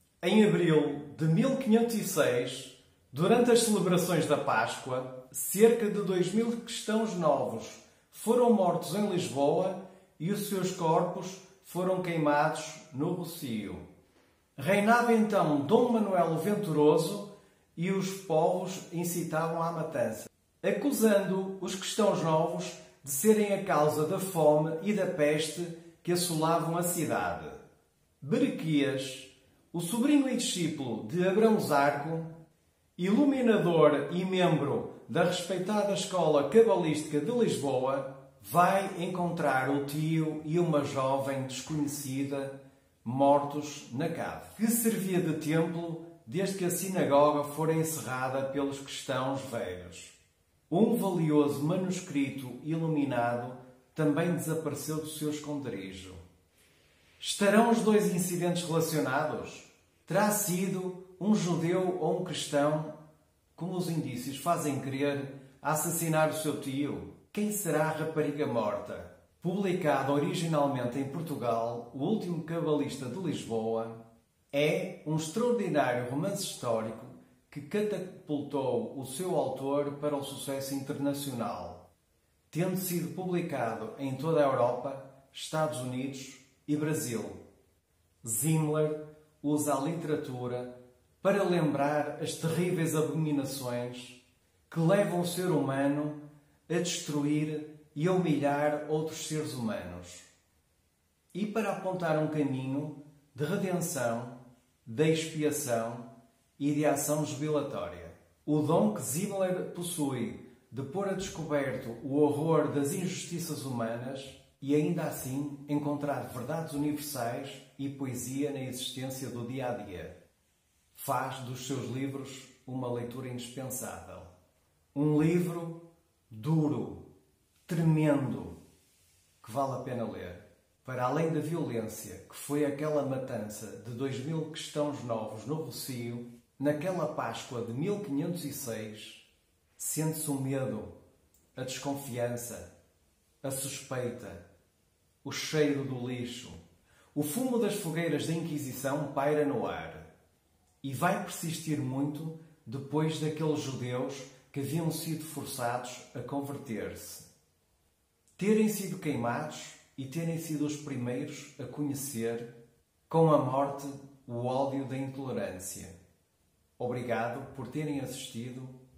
Em abril de 1506, durante as celebrações da Páscoa, cerca de dois mil cristãos novos foram mortos em Lisboa e os seus corpos foram queimados no Rocio. Reinava então Dom Manuel o Venturoso e os povos incitavam à matança acusando os cristãos novos de serem a causa da fome e da peste que assolavam a cidade. Berequias, o sobrinho e discípulo de Abrão Zarco, iluminador e membro da respeitada Escola Cabalística de Lisboa, vai encontrar o tio e uma jovem desconhecida mortos na cave, que servia de templo desde que a sinagoga fora encerrada pelos cristãos velhos. Um valioso manuscrito iluminado também desapareceu do seu esconderijo. Estarão os dois incidentes relacionados? Terá sido um judeu ou um cristão, como os indícios fazem crer, a assassinar o seu tio? Quem será a rapariga morta? Publicado originalmente em Portugal, O Último Cabalista de Lisboa, é um extraordinário romance histórico que catapultou o seu autor para o sucesso internacional, tendo sido publicado em toda a Europa, Estados Unidos e Brasil. Zimmler usa a literatura para lembrar as terríveis abominações que levam o ser humano a destruir e a humilhar outros seres humanos, e para apontar um caminho de redenção, de expiação e de ação jubilatória. O dom que Zimmler possui de pôr a descoberto o horror das injustiças humanas e ainda assim encontrar verdades universais e poesia na existência do dia a dia. Faz dos seus livros uma leitura indispensável. Um livro duro, tremendo, que vale a pena ler. Para além da violência que foi aquela matança de dois mil cristãos novos no Rocio, Naquela Páscoa de 1506, sente-se o medo, a desconfiança, a suspeita, o cheiro do lixo. O fumo das fogueiras da Inquisição paira no ar e vai persistir muito depois daqueles judeus que haviam sido forçados a converter-se. Terem sido queimados e terem sido os primeiros a conhecer, com a morte, o ódio da intolerância. Obrigado por terem assistido